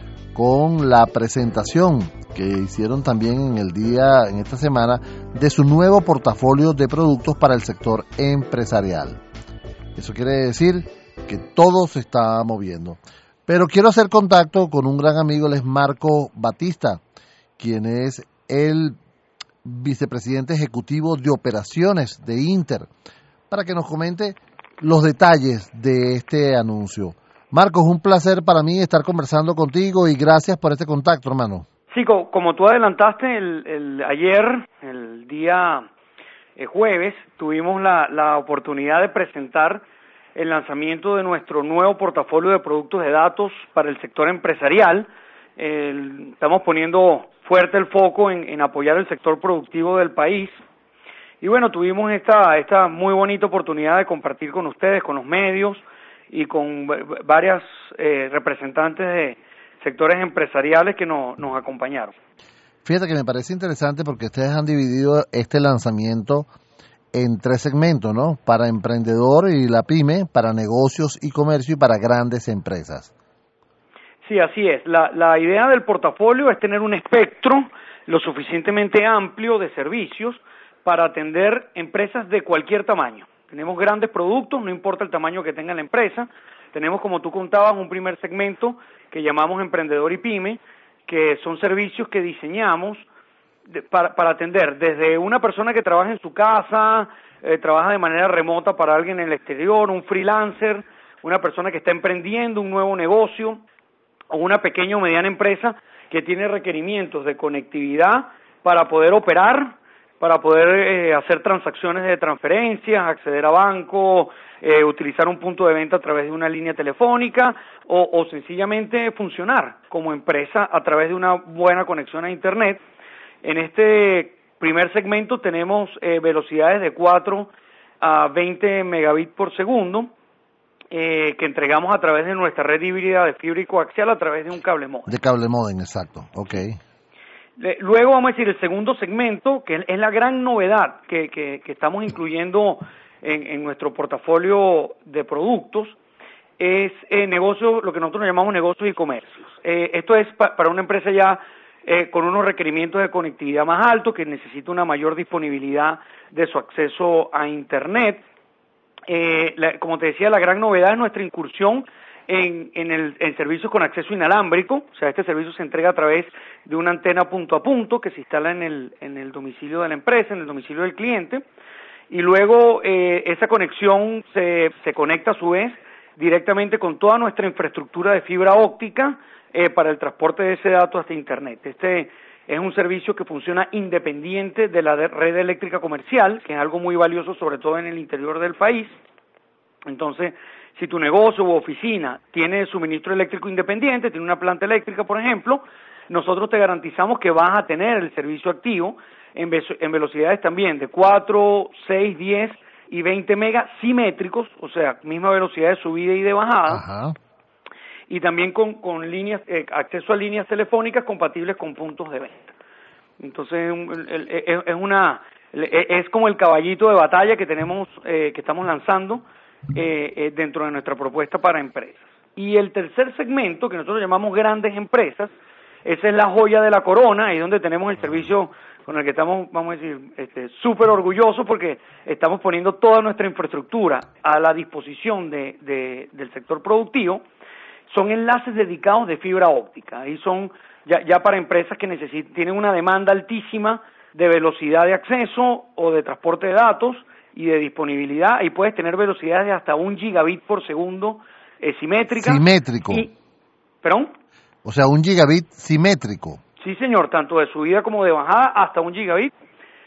con la presentación que hicieron también en el día, en esta semana, de su nuevo portafolio de productos para el sector empresarial. Eso quiere decir que todo se está moviendo. Pero quiero hacer contacto con un gran amigo, él es Marco Batista, quien es el vicepresidente ejecutivo de operaciones de Inter, para que nos comente los detalles de este anuncio. Marcos, un placer para mí estar conversando contigo y gracias por este contacto, hermano. Sí, como tú adelantaste, el, ayer, el día eh, jueves, tuvimos la, la oportunidad de presentar el lanzamiento de nuestro nuevo portafolio de productos de datos para el sector empresarial. estamos poniendo fuerte el foco en, en, apoyar el sector productivo del país. Y bueno, tuvimos esta, esta muy bonita oportunidad de compartir con ustedes, con los medios y con varias eh, representantes de sectores empresariales que nos, nos acompañaron. Fíjate que me parece interesante porque ustedes han dividido este lanzamiento en tres segmentos, ¿no? Para emprendedor y la pyme, para negocios y comercio y para grandes empresas. Sí, así es. La, la idea del portafolio es tener un espectro lo suficientemente amplio de servicios para atender empresas de cualquier tamaño. Tenemos grandes productos, no importa el tamaño que tenga la empresa. Tenemos, como tú contabas, un primer segmento que llamamos emprendedor y pyme, que son servicios que diseñamos para, para, atender desde una persona que trabaja en su casa, eh, trabaja de manera remota para alguien en el exterior, un freelancer, una persona que está emprendiendo un nuevo negocio o una pequeña o mediana empresa que tiene requerimientos de conectividad para poder operar, para poder eh, hacer transacciones de transferencias, acceder a banco, eh, utilizar un punto de venta a través de una línea telefónica o, o sencillamente funcionar como empresa a través de una buena conexión a Internet en este primer segmento tenemos eh, velocidades de 4 a 20 megabits por segundo eh, que entregamos a través de nuestra red híbrida de fibra y coaxial a través de un cable modem. De cable modem, exacto. Ok. Luego vamos a decir el segundo segmento, que es la gran novedad que, que, estamos incluyendo en, en, nuestro portafolio de productos, es eh, negocio, lo que nosotros llamamos negocios y comercios. Eh, esto es para una empresa ya eh, con unos requerimientos de conectividad más altos, que necesita una mayor disponibilidad de su acceso a Internet. Eh, como te decía, la gran novedad es nuestra incursión en, en, el, en servicios con acceso inalámbrico, o sea, este servicio se entrega a través de una antena punto a punto que se instala en el, en el domicilio de la empresa, en el domicilio del cliente, y luego eh, esa conexión se, se conecta a su vez directamente con toda nuestra infraestructura de fibra óptica, eh, para el transporte de ese dato hasta Internet. Este es un servicio que funciona independiente de la red eléctrica comercial, que es algo muy valioso sobre todo en el interior del país. Entonces, si tu negocio u oficina tiene suministro eléctrico independiente, tiene una planta eléctrica, por ejemplo, nosotros te garantizamos que vas a tener el servicio activo en, en velocidades también de 4, 6, 10 y 20 megas simétricos, o sea, misma velocidad de subida y de bajada. Ajá y también con, con líneas, eh, acceso a líneas telefónicas compatibles con puntos de venta. Entonces es una es como el caballito de batalla que tenemos eh, que estamos lanzando eh, dentro de nuestra propuesta para empresas. Y el tercer segmento que nosotros llamamos grandes empresas, esa es la joya de la corona, ahí donde tenemos el servicio con el que estamos, vamos a decir, este, súper orgullosos porque estamos poniendo toda nuestra infraestructura a la disposición de, de, del sector productivo son enlaces dedicados de fibra óptica y son ya, ya para empresas que necesitan, tienen una demanda altísima de velocidad de acceso o de transporte de datos y de disponibilidad y puedes tener velocidades de hasta un gigabit por segundo eh, simétrica. Simétrico. ¿Perdón? O sea, un gigabit simétrico. Sí, señor, tanto de subida como de bajada hasta un gigabit,